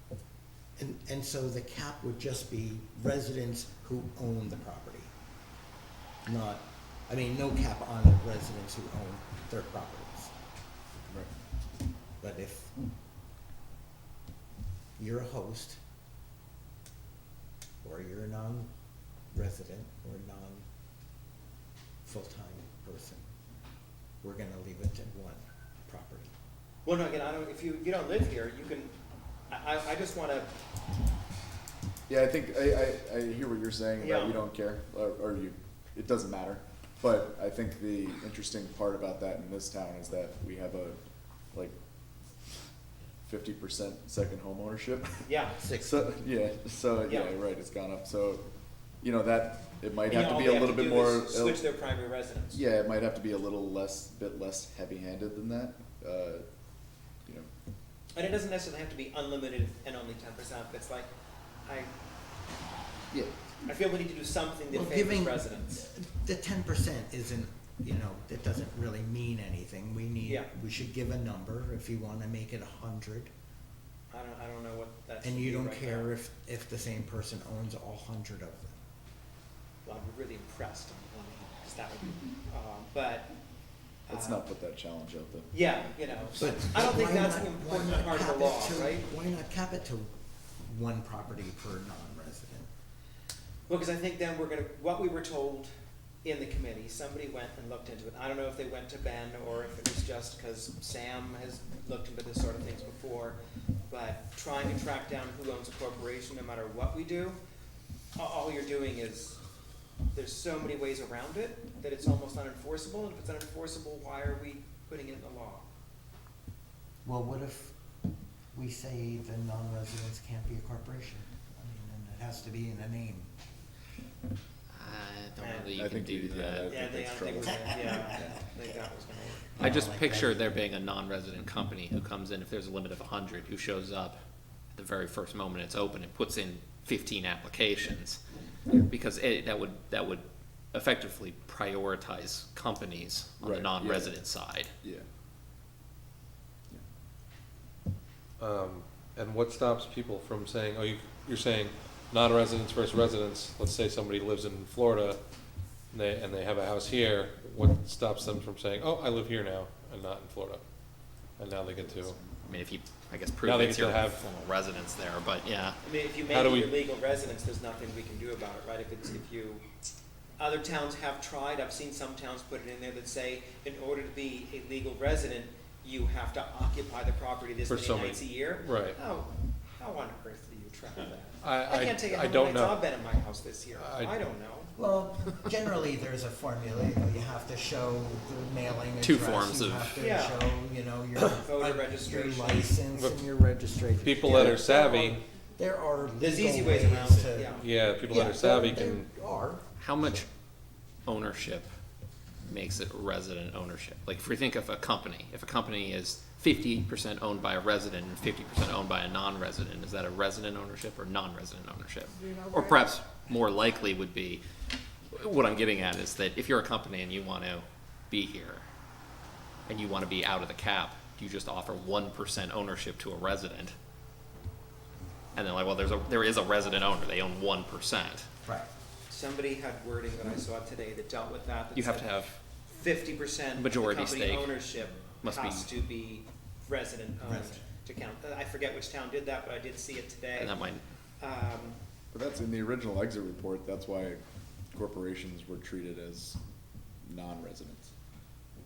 And, and so the cap would just be residents who own the property. Not, I mean, no cap on the residents who own their properties. But if you're a host, or you're a non-resident, or a non-full-time person, we're gonna leave it at one property. well, no, again, I don't, if you, you don't live here, you can, I, I, I just wanna, Yeah, I think I, I, I hear what you're saying about Yeah. you don't care or, or you it doesn't matter. But I think the interesting part about that in this town is that we have a like fifty percent second home ownership. yeah. Six. So yeah, so yeah, Yeah. right, it's gone up. So you know that it might You know, have to all be they a little do bit is more uh, Switch their primary residence. yeah, it might have to be a little less bit less heavy handed than that. Uh, you know, And it doesn't necessarily have to be unlimited and only ten percent, it's like, I, yeah. I feel we need to do something that Well, favors giving- residents. The ten percent isn't, you know, that doesn't really mean anything, we need, Yeah. we should give a number, if you wanna make it a hundred. I don't, I don't know what that should And be you don't right now. care if, if the same person owns all hundred of them. Well, I'm really impressed on the one hand, 'cause that would, be- um, but. Let's uh, not put that challenge out there. Yeah, you know, But I don't think why that's not- an why important not part of the cap it law, to- right? Why not cap it to one property per non-resident? Well, because I think then we're gonna, what we were told in the committee, somebody went and looked into it. I don't know if they went to Ben or if it was just because Sam has looked into this sort of things before. But trying to track down who owns a corporation, no matter what we do, a- all you're doing is, there's so many ways around it that it's almost unenforceable. And if it's unenforceable, why are we putting it in the law? Well, what if we say the non-residents can't be a corporation? I mean, and it has to be in a name. I Yeah. don't believe I you can think do you- yeah, that. Yeah, think they, I that's don't think we're, trouble. gonna- yeah, I think that was gonna work. I Yeah, just like that. picture there being a non-resident company who comes in, if there's a limit of hundred, who shows up at the very first moment it's open and puts in fifteen applications. Because it, that would, that would effectively prioritize companies on Right, the yeah. non-resident side. Yeah. Yeah. Um, and what stops people from saying, oh, you, you're saying non-residents versus residents, let's say somebody lives in Florida and they, and they have a house here, what stops them from saying, oh, I live here now and not in Florida? And now they get to, I mean, if you, I guess Now prove they it's get to your have- formal residence there, but yeah. I mean, if you make How it do your we- legal residence, there's nothing we can do about it, right? If it's, if you, other towns have tried, I've seen some towns put it in there that say, in order to be a legal resident, you have to occupy the property this For so many many- nights a year. right. Hmm. How, how on earth do you track that? I, I can't tell you I, how I many don't nights I've know. been in my house this year. I- I don't know. Well, generally, there's a formula, you know, you have to show the mailing address. Two forms you of- have to Yeah. show, you know, your. Voter your registration. license But and your registration. People that Yeah. are savvy, There are There's legal easy ways around ways it, to- yeah. yeah, people that Yeah, are savvy there- can, There are, How much ownership makes it resident ownership? Like, if we think of a company, if a company is fifty percent owned by a resident and fifty percent owned by a non-resident, is that a resident ownership or non-resident ownership? Or perhaps more likely would be, what I'm getting at is that if you're a company and you want to be here, and you want to be out of the cap, you just offer one percent ownership to a resident. And they're like, well, there's a, there is a resident owner, they own one percent. right. Somebody had wording that I saw today that dealt with that. that You have to said have fifty percent Majority company stake ownership must be- has to be resident owned Resident. to count. Uh, I forget which town did that, but I did see it today. And that might, Um, But that's in the original exit report, that's why corporations were treated as non-residents.